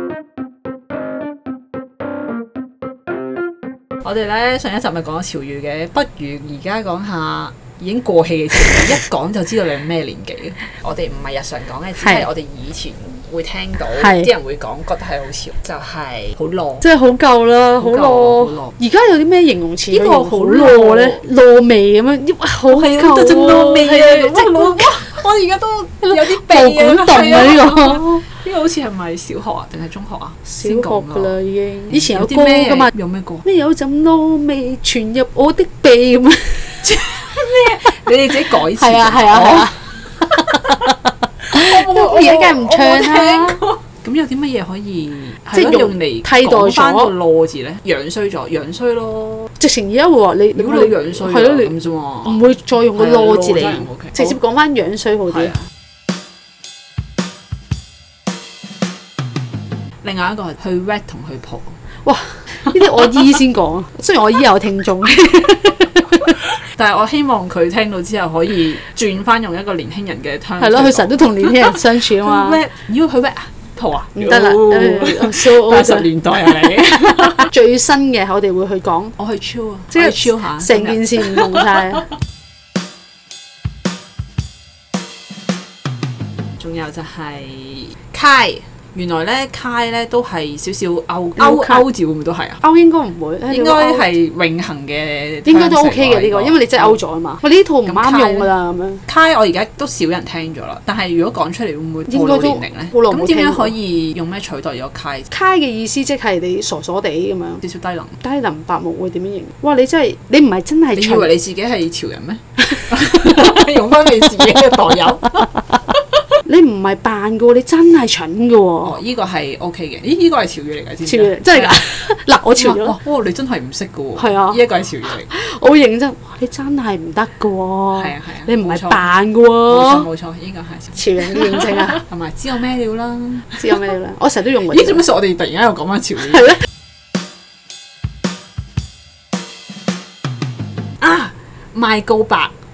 我哋咧上一集咪講咗潮語嘅，不如而家講下已經過氣嘅潮語，一講就知道你係咩年紀嘅。我哋唔係日常講嘅，只係係我哋以前會聽到係啲人會講，覺得係好潮，就係好浪。真係好舊啦，好好舊咯好。而家有啲咩形容詞呢個去形容好攞咯咧？糯味咁樣，哇，好係舊啊，喎仲到味係啊！啊即係哇我哇，我哋而家都有啲毛鼻管戙啊！呢個呢個好似係咪小學啊定係中學啊？小小學㗎啦，已經。以前有啲歌咩㗎嘛，有咩歌？咩有陣糯味傳入我的鼻咁樣。你哋自己改詞。哦係啊係啊係 啊！我冇，而家梗係唔唱啦我冇聽過。咁有啲乜嘢可以即係係咯用用嚟替代咗講返個囉字咧？樣衰咗，樣衰咯。直情而家會話你，如果你樣衰係咯，咗你咁啫嘛。唔會再用個係啊攞字攞真係嚟唔 OK，直接講翻樣衰好係啲啊。。另外一個係去 wet 同去蒲，哇！呢啲我姨先講，雖然我姨有聽眾，但係我希望佢聽到之後可以轉翻用一個年輕人嘅 t 係咯，佢成日都同年輕人相處啊嘛， wet，要去 wet 啊，蒲啊，唔得啦哦誒，so old 八十啦年代啊你。最新嘅我哋會去講， 我去 chill 啊，即我去 chill 下，係成件事唔同晒。仲有就係 Kai，原來咧 Kai 咧都係少少歐有歐 Kai 歐字會唔會都係啊？勾應該唔會，誒應該係永恆嘅 terms 嚟㗎，應該都 OK 嘅呢個，因為你真係勾咗啊嘛。喂，呢套唔啱用咁㗎啦，咁樣嗯 Kai 我而家都少人聽咗啦，但係如果講出嚟會唔會應暴該都露年齡咧？好耐冇咁點聽樣過可以用咩取代咗 Kai？卡嘅意思即係你傻傻地咁樣。少少低 能，低能白目會點樣形容？哇！你真係你唔係真係你以長為你自己係潮人咩？ 用翻你自己嘅代友，你唔係扮嘅喎，你真係蠢嘅喎。哦，依個係 OK 嘅，咦，依個係潮語嚟㗎，知唔潮知啊語真係㗎，嗱我 潮咗哇，哇你真係唔識㗎喎，係啊依一個係潮語嚟㗎。我會認真。哇！你真係唔得嘅喎，係啊係啊哦你唔冇係錯扮嘅冇錯喎。冇錯，應該係。潮人嘅認 證啊，同埋知我咩料啦？知有咩料咧？我成日都用咦？做㗎。咩事？我哋突然間又講翻潮係語咧，啊！賣告白，